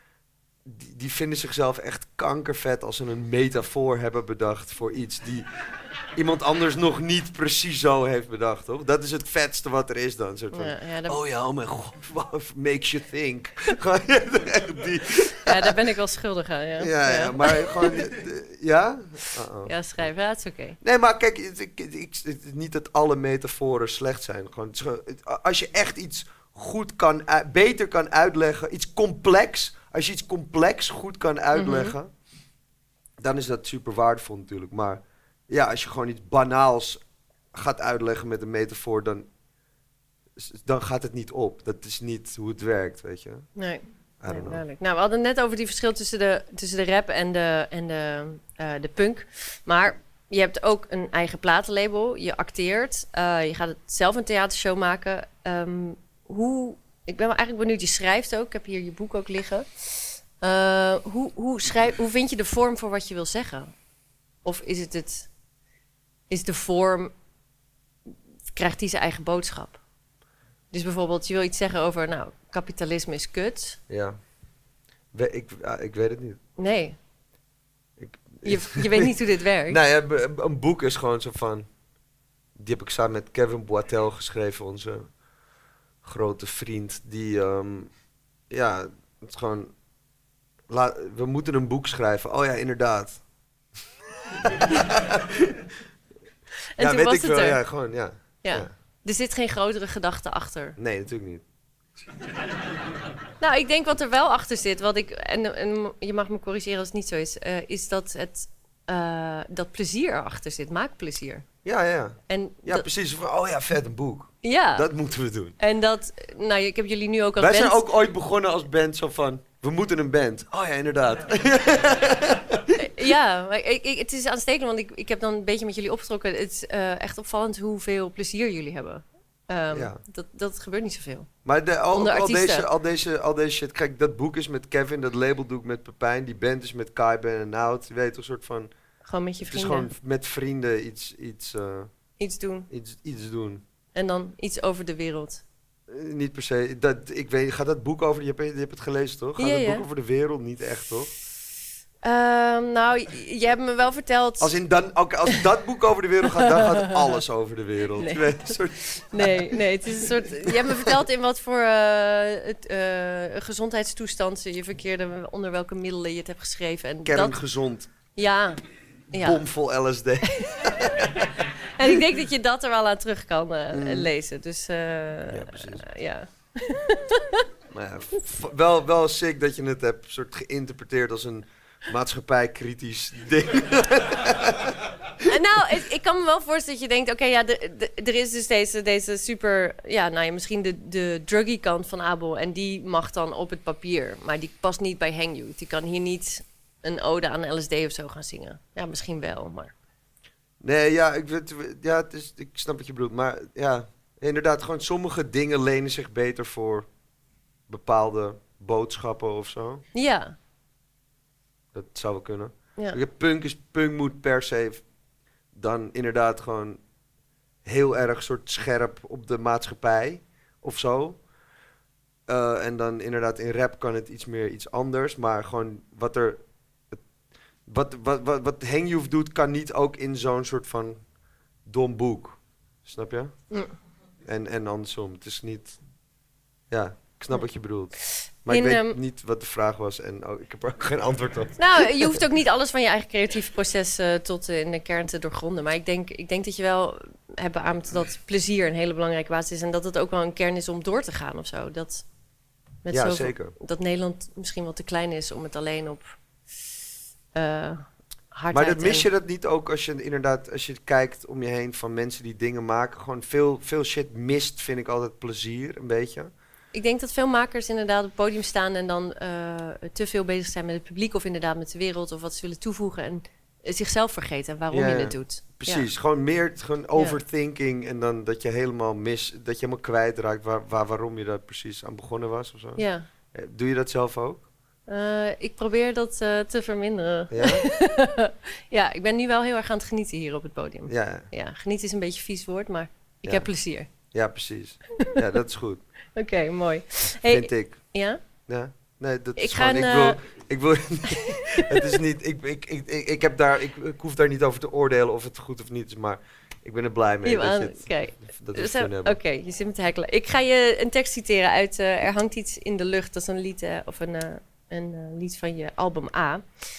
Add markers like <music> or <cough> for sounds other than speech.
Die, die vinden zichzelf echt kankervet als ze een metafoor hebben bedacht voor iets die iemand anders nog niet precies zo heeft bedacht, toch? Dat is het vetste wat er is dan. Soort van, Ja, ja, daar, Oh ja, oh mijn god, what <laughs> makes you think? <laughs> Die, ja, daar ben ik wel schuldig aan. Ja, ja, ja, maar gewoon, <laughs> ja? Ja, schrijven, ja, het is oké. Nee, maar kijk, ik, niet dat alle metaforen slecht zijn. Gewoon, als je echt iets goed kan, beter kan uitleggen, iets complex, als je iets complex goed kan uitleggen, dan is dat super waardevol natuurlijk. Maar ja, als je gewoon iets banaals gaat uitleggen met een metafoor, dan, dan gaat het niet op. Dat is niet hoe het werkt, weet je. Nee. Nee, duidelijk. Nou, we hadden het net over die verschil tussen de, tussen de rap en de, en de, eh, de punk. Maar je hebt ook een eigen platenlabel. Je acteert. eh, je gaat het zelf een theatershow maken. Ehm, hoe, ik ben wel eigenlijk benieuwd. Je schrijft ook. Ik heb hier je boek ook liggen. Eh, hoe, hoe, schrijf, hoe vind je de vorm voor wat je wil zeggen? Of is het, het is de vorm, krijgt die zijn eigen boodschap? Dus bijvoorbeeld, je wil iets zeggen over, nou, kapitalisme is kut. Ja. We- ik, ah, ik weet het niet. Nee. Ik- Je, je weet niet hoe dit <laughs> werkt. Nou ja, een boek is gewoon zo van. Die heb ik samen met Kevin Boitel geschreven, onze grote vriend. Die, ehm, ja, het gewoon. we moeten een boek schrijven. Oh ja, inderdaad. en ja, toen weet was ik het wel. er. Ja, gewoon, ja. Ja. ja. Er zit geen grotere gedachte achter. Nee, natuurlijk niet. Nou, ik denk wat er wel achter zit, wat ik, en, en je mag me corrigeren als het niet zo is, eh, is dat het eh, dat plezier erachter zit, maakplezier. Ja, ja. En Ja, dat- precies. Van, oh ja, vet, een boek. ja. Dat moeten we doen. en dat, nou, ik heb jullie nu ook als Wij zijn ook ooit begonnen als band zo van. We moeten een band. Oh ja, inderdaad. <laughs> Ja, maar ik, ik, het is aanstekelijk, want ik, ik heb dan een beetje met jullie opgetrokken. Het is eh, echt opvallend hoeveel plezier jullie hebben. Ehm, Ja. dat, dat gebeurt niet zoveel. Maar de, al, Onder al, deze, al, deze, al deze shit. Kijk, dat boek is met Kevin, dat label doe ik met Pepijn. Die band is met Kai, Ben en Nout. Je weet een soort van... Gewoon met je Het is vrienden gewoon met vrienden iets, iets, eh, iets doen. iets, iets doen. En dan iets over de wereld. Eh, niet per se. Dat, ik weet, gaat dat boek over... Je hebt, je hebt het gelezen, toch? Gaat Ja, dat ja. boek over de wereld niet echt, toch? Ehm, nou, je hebt me wel verteld... Als, in dan, als dat boek over de wereld gaat, dan gaat <laughs> alles over de wereld. Nee. Soort, Nee, nee, het is een soort... Je hebt me verteld in wat voor het, eh, gezondheidstoestand je verkeerde... onder welke middelen je het hebt geschreven. En dat, kerngezond, ja, ja. bomvol LSD. <laughs> En ik denk dat je dat er wel aan terug kan eh, Mm. lezen. Dus eh, Ja, precies. eh, ja. <laughs> Maar ja, wel, wel sick dat je het hebt soort geïnterpreteerd als een maatschappijkritisch ding. <laughs> En nou, ik, ik kan me wel voorstellen dat je denkt... oké, ja, de- de- er is dus deze, deze super... ja, nou ja, misschien de, de druggy kant van Abel... en die mag dan op het papier. Maar die past niet bij Hang You. Die kan hier niet een ode aan LSD of zo gaan zingen. Ja, misschien wel, maar... Nee, ja, ik, weet, ja het is, ik snap wat je bedoelt. Maar ja, inderdaad, gewoon sommige dingen lenen zich beter voor bepaalde boodschappen of zo. Ja, Dat zou wel kunnen. ja. Punk, is, punk moet per se dan inderdaad gewoon heel erg soort scherp op de maatschappij of zo. Eh, en dan inderdaad in rap kan het iets meer iets anders. Maar gewoon wat er. Wat, wat, wat, Youth doet, kan niet ook in zo'n soort van dom boek. Snap je? Mm. En, en andersom. Het is niet. Ja, ik snap wat je bedoelt. Maar In, ik weet ehm, niet wat de vraag was en oh, ik heb er ook <laughs> geen antwoord op. Nou, je hoeft ook niet alles van je eigen creatieve proces eh, tot eh, in de kern te doorgronden. Maar ik denk, ik denk dat je wel hebt beaamd dat plezier een hele belangrijke basis is. En dat het ook wel een kern is om door te gaan of zo. Dat, met ja, zoveel- zeker. dat Nederland misschien wel te klein is om het alleen op eh hardheid Maar dat mis je dat niet ook als je inderdaad, als je kijkt om je heen van mensen die dingen maken. Gewoon veel, veel shit mist, vind ik altijd plezier, een beetje. Ik denk dat veel makers inderdaad op het podium staan en dan eh, te veel bezig zijn met het publiek of inderdaad met de wereld of wat ze willen toevoegen en eh, zichzelf vergeten en waarom je het doet. Precies, gewoon meer gewoon overthinking en dan dat je helemaal mis, dat je helemaal kwijtraakt waar, waar, waarom je daar precies aan begonnen was of zo. Ja. Doe je dat zelf ook? Eh, ik probeer dat eh, te verminderen. Ja? <laughs> ja, ik ben nu wel heel erg aan het genieten hier op het podium. Ja, ja, genieten is een beetje een vies woord, maar ik Ja. heb plezier. ja, precies. Ja, dat is goed, <laughs> Oké, mooi. Hey, vind ik. ja? Ja? Nee, dat Ik is gewoon, ik wil, eh, ik wil, <laughs> het is niet, ik, ik, ik, ik, ik heb daar, ik, ik hoef daar niet over te oordelen of het goed of niet is, maar ik ben er blij mee dat, Oké, dat we Dus, het Oké, je zit me te hekkelen. Ik ga je een tekst citeren uit Er hangt iets in de lucht. Dat is een lied, of een, een eh, lied van je album A.